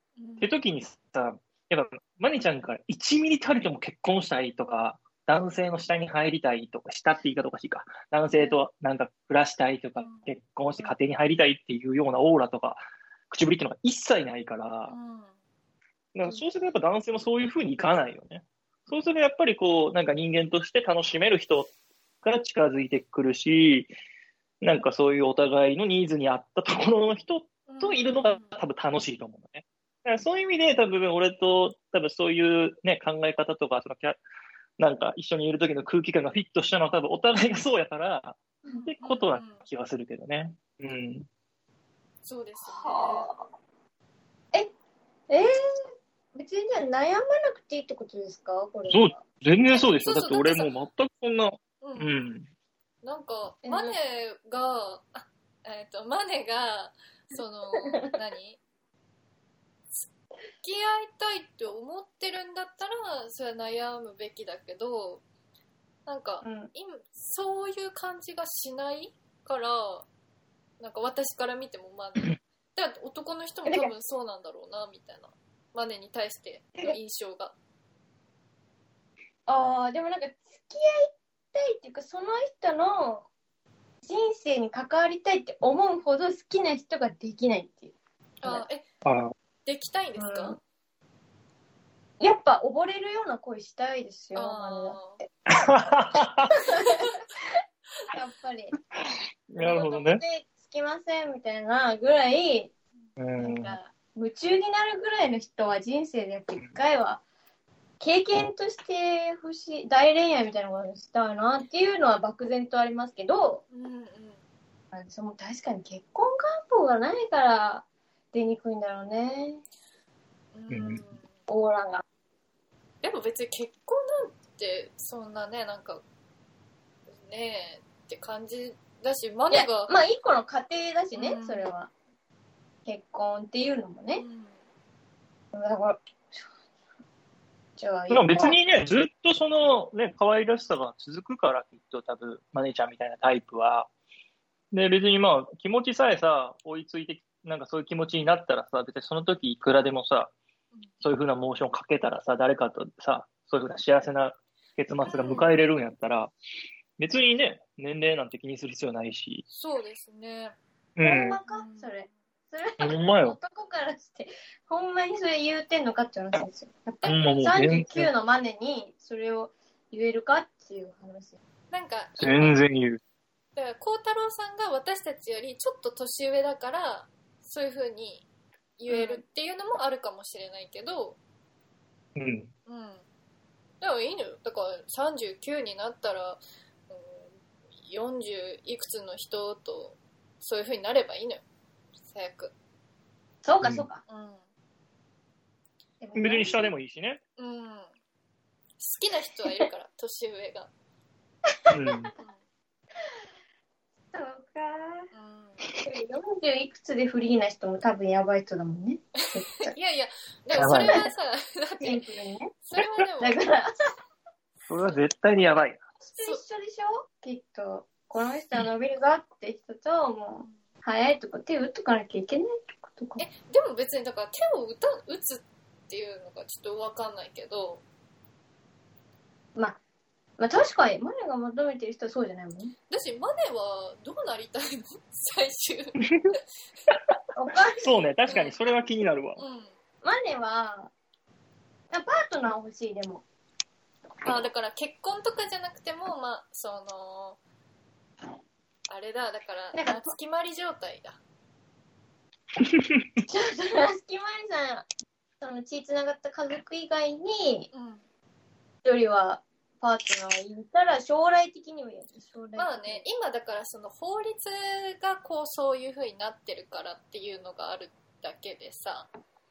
って時にさ、やっぱ、マニちゃんから1ミリたりとも結婚したいとか、男性の下に入りたいとか、下って言い方おかしいか、男性となんか暮らしたいとかうん、結婚して家庭に入りたいっていうようなオーラとか、口ぶりっていうのが一切ないからう、んなんかそうするとやっぱ男性もそういうふうにいかないよね。そうするとやっぱりこう、なんか人間として楽しめる人から近づいてくるし、なんかそういうお互いのニーズに合ったところの人といるのが多分楽しいと思うのね。だからそういう意味で多分俺と多分そういうね、考え方とか、そのキャなんか一緒にいる時の空気感がフィットしたのは多分お互いがそうやから、ってことな気がするけどね。うん。そうですね。はあ。え、えー、別にじゃあ悩まなくていいってことですかこれは。そう全然そうですよそうそうだって俺も全くそんな、う。うんん。なんか、えマネが、あえっ、と、マネが、そ の、何付き合いたいって思ってるんだったら、それは悩むべきだけど、なんか、うん。今、そういう感じがしないから、なんか私から見ても マネ。だから男の人も多分そうなんだろうな、みたいな。マネに対しての印象が。ああ、でもなんか付き合いたいっていうか、その人の人生に関わりたいって思うほど好きな人ができないっていう。あえ、あできたいんですか、うんやっぱ溺れるような恋したいですよ、あーマネはやっぱり。なるほどね。で、つきませんみたいなぐらい、うん。なんか夢中になるぐらいの人は人生でやっぱ一回は経験としてほしい大恋愛みたいなことをしたいなっていうのは漠然とありますけどうんうん。あその確かに結婚願望がないから出にくいんだろうねううんんオーラがでも別に結婚なんてそんなねなんかねえって感じだしマいやネが、まあ一個の過程だしね、うんそれは結婚っていうのもうねんだからじゃあでも別にね、ずっとそのね、可愛らしさが続くから、きっと多分、マネちゃんみたいなタイプは。で、別にまあ、気持ちさえさ、追いついて、なんかそういう気持ちになったらさ、別にその時いくらでもさうん、そういう風なモーションかけたらさ、誰かとさ、そういう風な幸せな結末が迎えれるんやったら、別にね、年齢なんて気にする必要ないし。そうですねうほんん。まかそれそれほんまよ。男からしてほんまにそれ言うてんのかって話ですよやっぱほりんまもう全39然、のマネにそれを言えるかっていう話なんか全然言う。だから孝太郎さんが私たちよりちょっと年上だからそういうふうに言えるっていうのもあるかもしれないけどうん。うん、でもいいのよだから39になったら、うん、40いくつの人とそういうふうになればいいのよ最悪そうかうんそうか、うんでも別に下でもいいしね。うん好きな人はいるから年上が、うん。そうかうん40いくつでフリーな人も多分やばい人だも んね絶対いやいやでもそれはさだっシンてプルにねそれはでだもからそれは絶対にやばい。一緒でしょきっとこの人は伸びるぞって人ともう早いとこ手打っとかなきゃいけないってことかえでも別にだから手を打た打つっていうのがちょっと分かんないけどまあまあ確かに、マネが求めてる人はそうじゃないもんね。だしマネはどうなりたいの 最終うんおかそうね、確かにそれは気になるわ。マネは、あパートナー欲しい、でも。まあだから結婚とかじゃなくてもまあそのあれだだからなんかまあ付きまり状態だちょっと、ラスキマリさん、その血繋がった家族以外に、うん一人はパートナーいたら、将来的にもいいよね将来的にまあね、今だからその法律がこうそういう風になってるからっていうのがあるだけでさ、